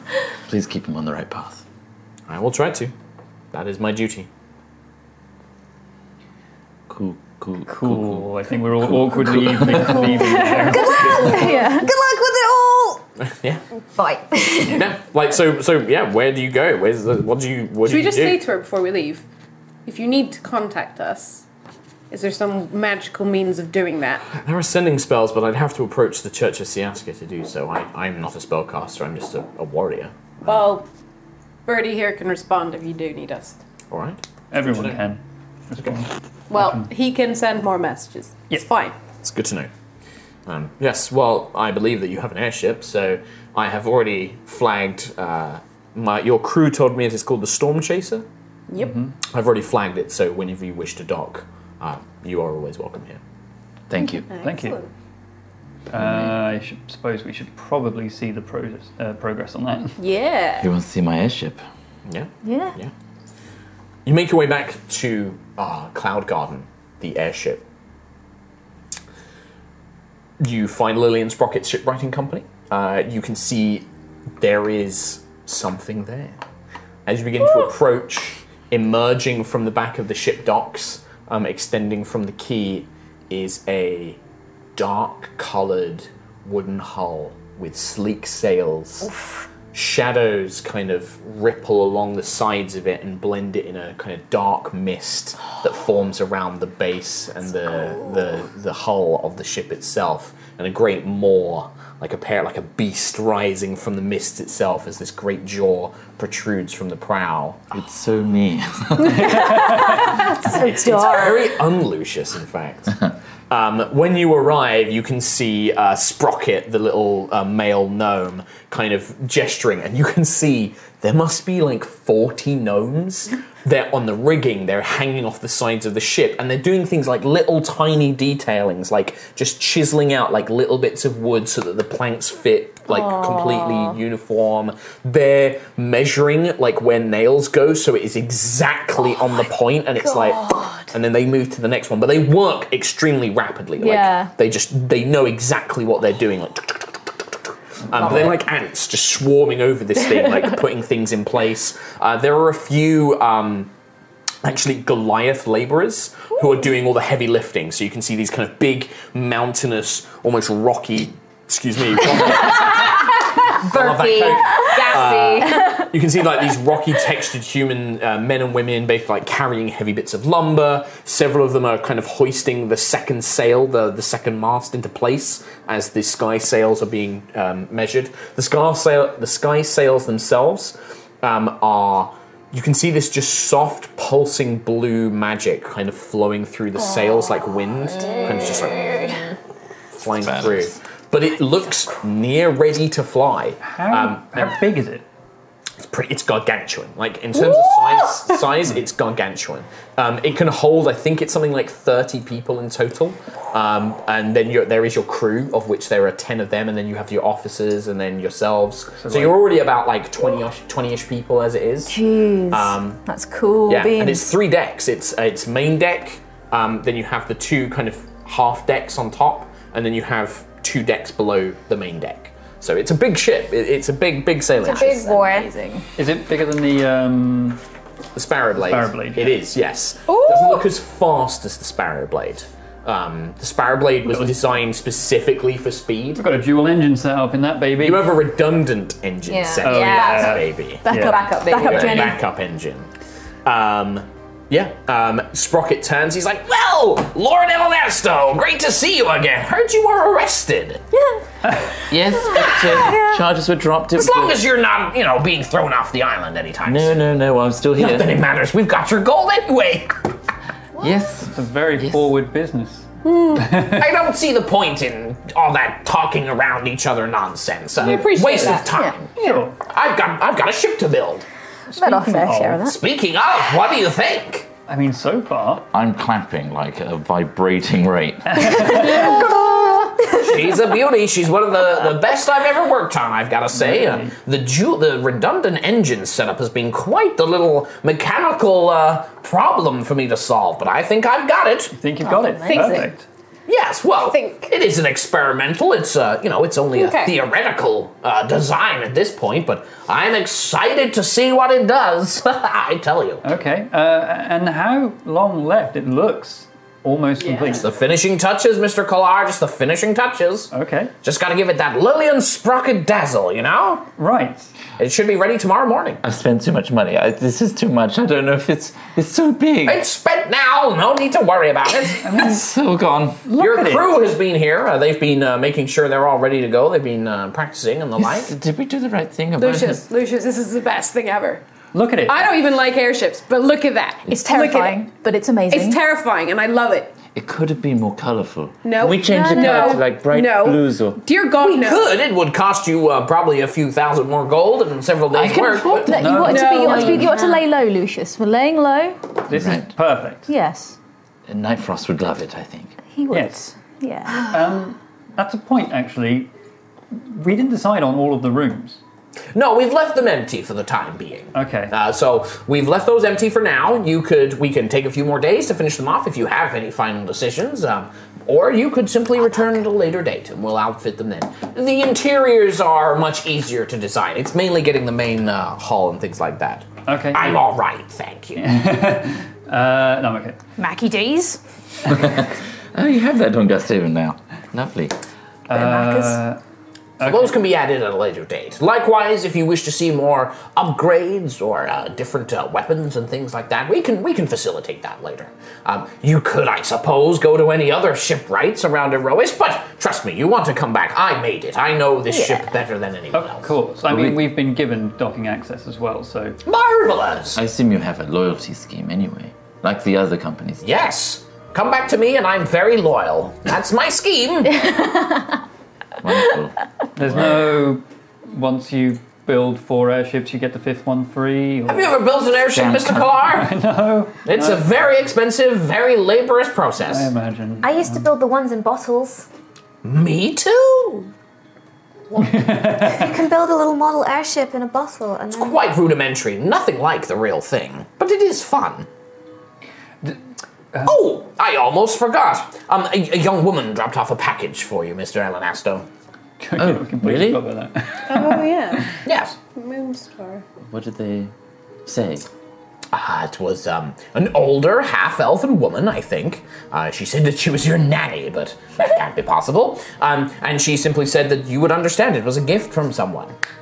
Please keep him on the right path." I will try to. That is my duty." Cool, cool, cool. I think we're all awkwardly leaving. leaving there. yeah. Good luck with it all. Yeah. Bye. yeah, like so. So yeah, where do you go? Where's the, what do you what Should do we you just do? say to her before we leave? If you need to contact us, is there some magical means of doing that? There are sending spells, but I'd have to approach the Church of Siaska to do so. I, I'm not a spellcaster, I'm just a, a warrior. Well, Birdie here can respond if you do need us. Alright? Everyone can. That's good. Well, he can send more messages. It's fine. It's good to know. Um, yes, well, I believe that you have an airship, so I have already flagged. Uh, my, your crew told me it is called the Storm Chaser. Yep. I've already flagged it, so whenever you wish to dock, uh, you are always welcome here. Thank you. Thank you. Uh, I should, suppose we should probably see the progress, uh, progress on that. Yeah. He wants to see my airship. Yeah. Yeah. Yeah. You make your way back to uh, Cloud Garden, the airship. You find Lillian Sprocket's shipwriting company. Uh, you can see there is something there. As you begin to approach, emerging from the back of the ship docks, um, extending from the quay, is a dark coloured wooden hull with sleek sails. Shadows kind of ripple along the sides of it and blend it in a kind of dark mist that forms around the base and the, the, the hull of the ship itself, and a great maw. Like a pair, like a beast rising from the mist itself, as this great jaw protrudes from the prow. It's so mean. It's very unlucious, in fact. Um, when you arrive, you can see uh, Sprocket, the little uh, male gnome, kind of gesturing, and you can see there must be like 40 gnomes. They're on the rigging, they're hanging off the sides of the ship, and they're doing things like little tiny detailings, like just chiseling out like little bits of wood so that the planks fit like Aw. completely uniform. They're measuring like where nails go, so it is exactly on the point, and it's like, and then they move to the next one, but they work extremely rapidly. Like, Yeah. they just they know exactly what they're doing. Like, tuk, tuk, tuk, tuk, tuk, tuk. um, but they're like ants, just swarming over this thing, like putting things in place. Uh, there are a few. Um, Actually, Goliath laborers who are doing all the heavy lifting. So you can see these kind of big, mountainous, almost rocky, excuse me, Burpy. Gassy. Uh, you can see like these rocky textured human uh, men and women both like carrying heavy bits of lumber several of them are kind of hoisting the second sail the, the second mast into place as the sky sails are being um, measured the sky sail the sky sails themselves um, are you can see this just soft pulsing blue magic kind of flowing through the sails like wind kind of just like flying through but it looks near ready to fly How, Um, how big is it? it's pretty. It's gargantuan. Like in terms of size, size, it's gargantuan. Um, it can hold. I think it's something like thirty people in total. Um, and then you there is your crew, of which there are ten of them, and then you have your officers, and then yourselves. So, like- you're already about like 20-ish 20-ish people as it is. Jeez. Um, That's cool. yeah, beans. and it's three decks. It's uh, it's main deck. Um, then you have the two kind of half decks on top, and then you have two decks below the main deck. So it's a big ship. It, it's a big big sailing. ship. boy. Is it bigger than the um, the Sparrow Blade? Sparrow Blade, It is, yes. It doesn't look as fast as the Sparrow Blade. Um, the Sparrow Blade was designed specifically for speed. We've got a dual engine set up in that baby. You have a redundant engine Yeah. set Oh, up in yeah. that baby. Backup- Yeah. backup baby. Yeah, Jenny. Backup engine. Um, yeah. Um, Sprocket turns. He's like, "Well, Lord Elenesto, great to see you again. Heard you were arrested. yes, uh, charges were dropped. As long as you're not, you know, being thrown off the island anytime No, no, no. I'm still Not here. that it matters. We've got your gold anyway. Yes. It's a very forward business. I don't see the point in all that talking around each other nonsense. A I appreciate waste that. of time. Sure. I've got I've got a ship to build. Not our fair share of that. Speaking of, what do you think? I mean, so far. I'm clapping like a vibrating rate. She's a beauty. She's one of the, the best I've ever worked on, I've got to say. Uh, the ju- the redundant engine setup has been quite the little mechanical uh, problem for me to solve, but I think I've got it. You think you've got it? Think so. Perfect. Yes, well, it is an experimental. It's uh, you know, it's only Okay. a theoretical uh, design at this point, but I'm excited to see what it does. I tell you. Okay. Uh, and how long left? It looks almost complete. Just the finishing touches, Mr. Collar, just the finishing touches. Okay. Just gotta give it that Lillian Sprocket dazzle, you know? Right. It should be ready tomorrow morning. I've spent too much money. I, this is too much. I don't know if it's it's so big. It's spent now. No need to worry about it. it's so gone. Your at it. crew has been here. Uh, they've been uh, making sure they're all ready to go. They've been uh, practicing and the Yes, like. Did we do the right thing? About Lucius, Lucius, this is the best thing ever. Look at I don't even like airships, but look at that. It's terrifying, but it's amazing. It's terrifying, and I love it. It could have been more colourful. No, Can we change the no, colour no, to like bright no. blues or. Dear God, we no. could. It would cost you uh, probably a few thousand more gold and several days' can work. afford but- that. you ought to, be, you ought to, be, you ought to lay low, Lucius. We're laying low. This is perfect. Yes, Night Frost would love it, I think. he would. Yes. Yeah. Um, that's a point, actually. We didn't decide on all of the rooms. No, we've left them empty for the time being. Okay. Uh, so we've left those empty for now. You could we can take a few more days to finish them off if you have any final decisions, um, or you could simply return at a later date and we'll outfit them then. The interiors are much easier to design. It's mainly getting the main uh, hall and things like that. Okay. I'm all right, thank you. Uh, no, I'm okay. Mackie D's. Oh, you have that on Gustavon now. Lovely. Uh, So those can be added at a later date. Likewise, if you wish to see more upgrades or uh, different uh, weapons and things like that, we can we can facilitate that later. Um, you could, I suppose, go to any other shipwrights around Erois, but trust me, you want to come back. I made it. I know this Yeah. Oh, ship better than anyone else. Of course. I Well, mean, we- we've been given docking access as well, so. Marvelous. I assume you have a loyalty scheme anyway, like the other companies. Yes, come back to me, and I'm very loyal. That's my scheme. Wonderful. There's no. Once you build four airships, you get the fifth one free. Or... Have you ever built an airship, Damn Mr. cunt. Kalar? no. It's a very expensive, very laborious process. Uh, I imagine. I used to build the ones in bottles. Me too. You can build a little model airship in a bottle, and then Quite rudimentary, nothing like the real thing, but it is fun. oh, I almost forgot. Um, a, a young woman dropped off a package for you, Mr. Elanasto. oh, really? Oh yeah. yes. Moonstar. What did they say? Ah, it was um, an older half-elfin woman, I think. Uh, she said that she was your nanny, but that can't be possible. Um, and she simply said that you would understand it was a gift from someone.